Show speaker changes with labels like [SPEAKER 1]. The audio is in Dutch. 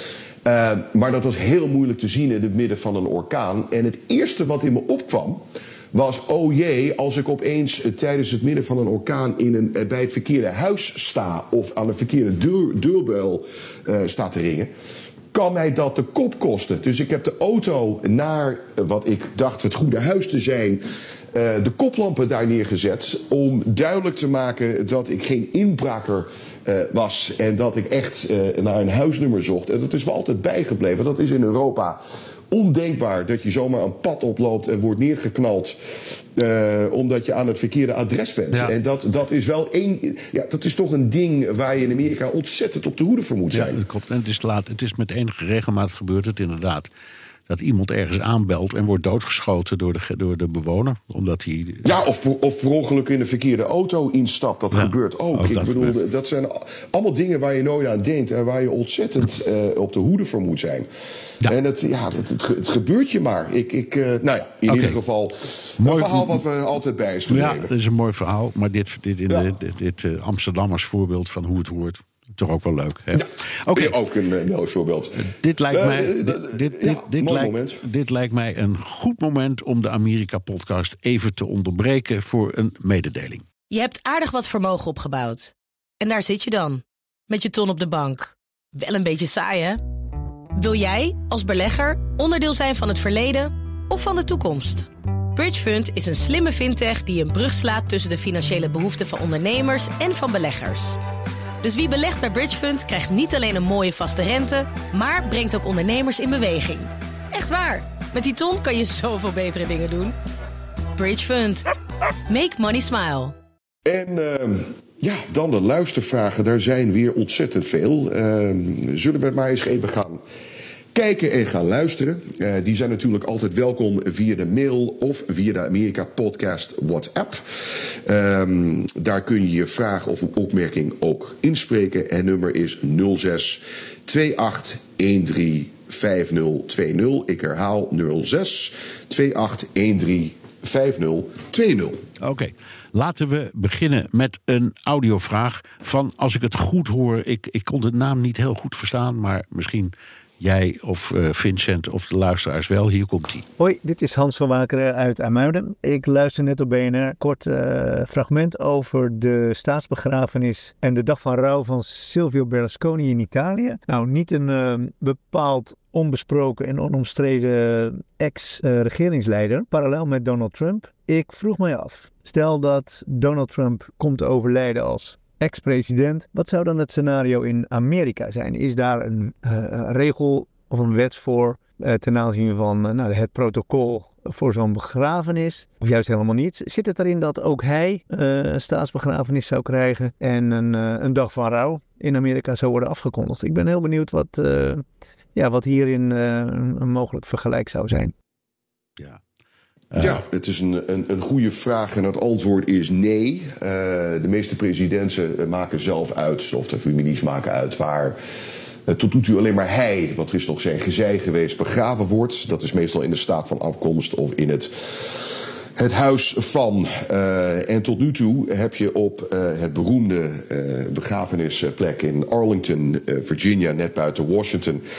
[SPEAKER 1] Uh, maar dat was heel moeilijk te zien in het midden van een orkaan. En het eerste wat in me opkwam was: oh jee, als ik opeens uh, tijdens het midden van een orkaan in een, uh, bij het verkeerde huis sta of aan een verkeerde deur, deurbel sta te ringen. Kan mij dat de kop kosten? Dus ik heb de auto naar wat ik dacht het goede huis te zijn, de koplampen daar neergezet. Om duidelijk te maken dat ik geen inbraker was. En dat ik echt uh, naar een huisnummer zocht. En dat is me altijd bijgebleven. Dat is in Europa ondenkbaar dat je zomaar een pad oploopt en wordt neergeknald. Uh, omdat je aan het verkeerde adres bent. Ja. En dat, dat is wel één. Ja, dat is toch een ding waar je in Amerika ontzettend op de hoede voor moet zijn.
[SPEAKER 2] Ja, dat klopt. En het is laat. Het is met enige regelmaat gebeurd het inderdaad dat iemand ergens aanbelt en wordt doodgeschoten door de, door de bewoner. Omdat hij...
[SPEAKER 1] Ja, of, of per ongeluk in de verkeerde auto instapt. Dat ja, gebeurt ook. ook. Ik dat bedoel, gebeurt. dat zijn allemaal dingen waar je nooit aan denkt en waar je ontzettend uh, op de hoede voor moet zijn. Ja. En het, ja, het, het, het, gebeurt je maar. Ik, ik, uh, nou ja, in okay. ieder geval mooi, een verhaal wat we altijd bij is gebleven.
[SPEAKER 2] Ja, dat is een mooi verhaal. Maar dit, dit, in ja. de, dit, dit uh, Amsterdammers voorbeeld van hoe het hoort toch ook wel leuk. Hè? Ja,
[SPEAKER 1] okay. Ook een uh, mooi voorbeeld.
[SPEAKER 2] Dit lijkt, uh, mij, dit, dit, ja, dit, lijkt, dit lijkt mij een goed moment om de Amerika-podcast even te onderbreken voor een mededeling.
[SPEAKER 3] Je hebt aardig wat vermogen opgebouwd. En daar zit je dan, met je ton op de bank. Wel een beetje saai, hè? Wil jij, als belegger, onderdeel zijn van het verleden of van de toekomst? Bridgefund is een slimme fintech die een brug slaat tussen de financiële behoeften van ondernemers en van beleggers. Dus wie belegt bij Bridgefund krijgt niet alleen een mooie vaste rente, maar brengt ook ondernemers in beweging. Echt waar. Met die ton kan je zoveel betere dingen doen. Bridgefund. Make money smile.
[SPEAKER 1] En uh, ja, dan de luistervragen. Daar zijn weer ontzettend veel. Uh, zullen we maar eens even gaan kijken en gaan luisteren. Uh, die zijn natuurlijk altijd welkom via de mail of via de Amerika Podcast WhatsApp. Um, daar kun je je vraag of een opmerking ook inspreken. En nummer is 06 2813 5020. Ik herhaal 06 2813 5020.
[SPEAKER 2] Oké, laten we beginnen met een audiovraag van, als ik het goed hoor, ik, ik kon de naam niet heel goed verstaan, maar misschien jij of uh, Vincent of de luisteraars wel. Hier komt hij.
[SPEAKER 4] Hoi, dit is Hans van Wakeren uit Amuiden. Ik luister net op BNR. Kort uh, fragment over de staatsbegrafenis en de dag van rouw van Silvio Berlusconi in Italië. Nou, niet een uh, bepaald onbesproken en onomstreden ex-regeringsleider, parallel met Donald Trump. Ik vroeg mij af, stel dat Donald Trump komt overlijden als ex-president. Wat zou dan het scenario in Amerika zijn? Is daar een uh, regel of een wet voor uh, ten aanzien van uh, nou, het protocol voor zo'n begrafenis? Of juist helemaal niet? Zit het erin dat ook hij een staatsbegrafenis zou krijgen en een, een dag van rouw in Amerika zou worden afgekondigd? Ik ben heel benieuwd wat, ja, wat hierin een mogelijk vergelijk zou zijn.
[SPEAKER 1] Ja. Uh, ja, het is een, een, een, goede vraag en het antwoord is nee. Uh, de meeste presidenten maken zelf uit, of de families maken uit, waar uh, tot nu toe alleen maar hij, wat er is nog zijn gezij geweest, begraven wordt. Dat is meestal in de staat van afkomst of in het het huis van. Uh, en tot nu toe heb je op uh, het beroemde uh, begrafenisplek in Arlington, Virginia, net buiten Washington.